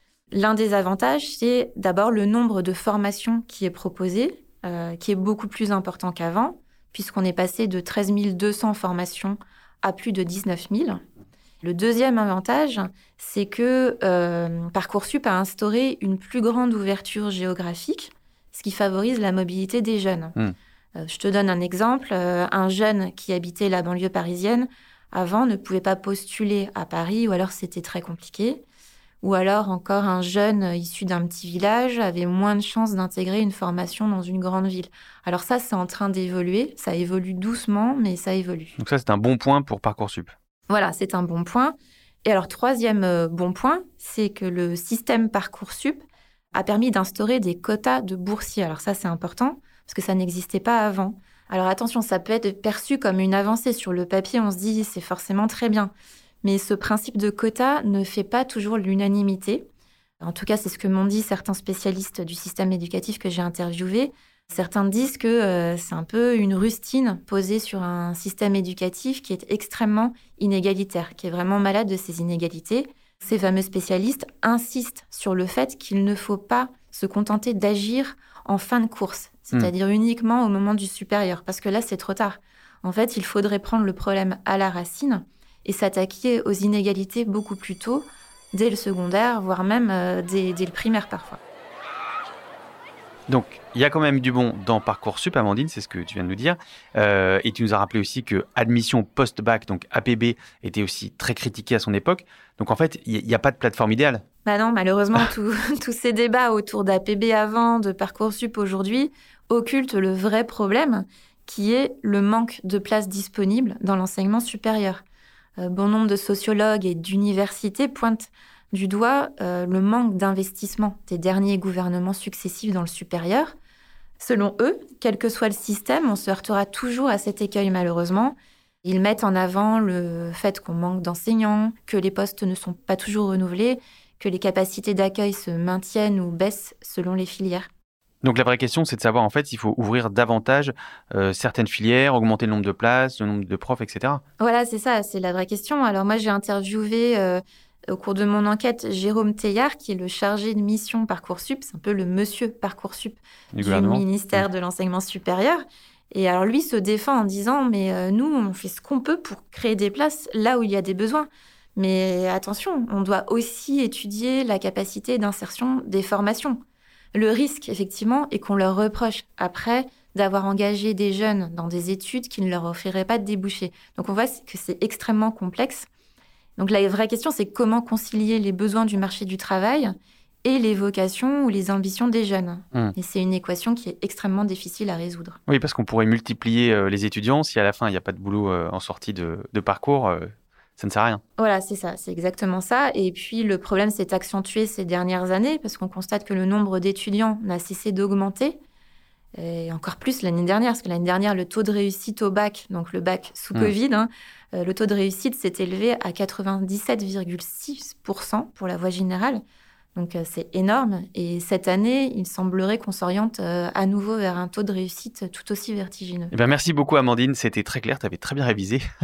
L'un des avantages, c'est d'abord le nombre de formations qui est proposé, euh, qui est beaucoup plus important qu'avant, puisqu'on est passé de 13 200 formations à plus de 19 000. Le deuxième avantage, c'est que euh, Parcoursup a instauré une plus grande ouverture géographique, ce qui favorise la mobilité des jeunes. Hmm. Euh, je te donne un exemple. Euh, un jeune qui habitait la banlieue parisienne, avant, ne pouvait pas postuler à Paris, ou alors c'était très compliqué. Ou alors encore un jeune issu d'un petit village avait moins de chances d'intégrer une formation dans une grande ville. Alors ça, c'est en train d'évoluer. Ça évolue doucement, mais ça évolue. Donc ça, c'est un bon point pour Parcoursup. Voilà, c'est un bon point. Et alors, troisième euh, bon point, c'est que le système Parcoursup a permis d'instaurer des quotas de boursiers. Alors ça, c'est important, parce que ça n'existait pas avant. Alors attention, ça peut être perçu comme une avancée. Sur le papier, on se dit, c'est forcément très bien. Mais ce principe de quota ne fait pas toujours l'unanimité. En tout cas, c'est ce que m'ont dit certains spécialistes du système éducatif que j'ai interviewés. Certains disent que euh, c'est un peu une rustine posée sur un système éducatif qui est extrêmement inégalitaire, qui est vraiment malade de ces inégalités. Ces fameux spécialistes insistent sur le fait qu'il ne faut pas se contenter d'agir en fin de course, c'est-à-dire uniquement au moment du supérieur, parce que là, c'est trop tard. En fait, il faudrait prendre le problème à la racine et s'attaquer aux inégalités beaucoup plus tôt, dès le secondaire, voire même euh, dès, dès le primaire parfois. Donc, il y a quand même du bon dans Parcoursup, Amandine, c'est ce que tu viens de nous dire. Euh, et tu nous as rappelé aussi que admission post-bac, donc APB, était aussi très critiquée à son époque. Donc, en fait, il n'y a pas de plateforme idéale. Bah non, malheureusement, tous ces débats autour d'APB avant, de Parcoursup aujourd'hui, occultent le vrai problème, qui est le manque de places disponibles dans l'enseignement supérieur. Euh, bon nombre de sociologues et d'universités pointent du doigt euh, le manque d'investissement des derniers gouvernements successifs dans le supérieur. Selon eux, quel que soit le système, on se heurtera toujours à cet écueil malheureusement. Ils mettent en avant le fait qu'on manque d'enseignants, que les postes ne sont pas toujours renouvelés, que les capacités d'accueil se maintiennent ou baissent selon les filières. Donc, la vraie question, c'est de savoir, en fait, s'il faut ouvrir davantage euh, certaines filières, augmenter le nombre de places, le nombre de profs, etc. Voilà, c'est ça, c'est la vraie question. Alors moi, j'ai interviewé euh, au cours de mon enquête Jérôme Teillard, qui est le chargé de mission Parcoursup, c'est un peu le monsieur Parcoursup Du ministère de l'enseignement supérieur. Et alors lui se défend en disant, mais euh, nous, on fait ce qu'on peut pour créer des places là où il y a des besoins. Mais attention, on doit aussi étudier la capacité d'insertion des formations. Le risque, effectivement, est qu'on leur reproche après d'avoir engagé des jeunes dans des études qui ne leur offriraient pas de débouchés. Donc on voit que c'est extrêmement complexe. Donc la vraie question, c'est comment concilier les besoins du marché du travail et les vocations ou les ambitions des jeunes. Hmm. Et c'est une équation qui est extrêmement difficile à résoudre. Oui, parce qu'on pourrait multiplier euh, les étudiants si à la fin il n'y a pas de boulot euh, en sortie de, parcours. Euh, ça ne sert à rien. Voilà, c'est ça, c'est exactement ça. Et puis le problème s'est accentué ces dernières années parce qu'on constate que le nombre d'étudiants n'a cessé d'augmenter. Et encore plus l'année dernière, parce que l'année dernière, le taux de réussite au bac, donc le bac sous hmm. Covid, hein, le taux de réussite s'est élevé à 97,6% pour la voie générale. Donc euh, c'est énorme. Et cette année, il semblerait qu'on s'oriente euh, à nouveau vers un taux de réussite tout aussi vertigineux. Eh ben, merci beaucoup Amandine, c'était très clair, tu avais très bien révisé.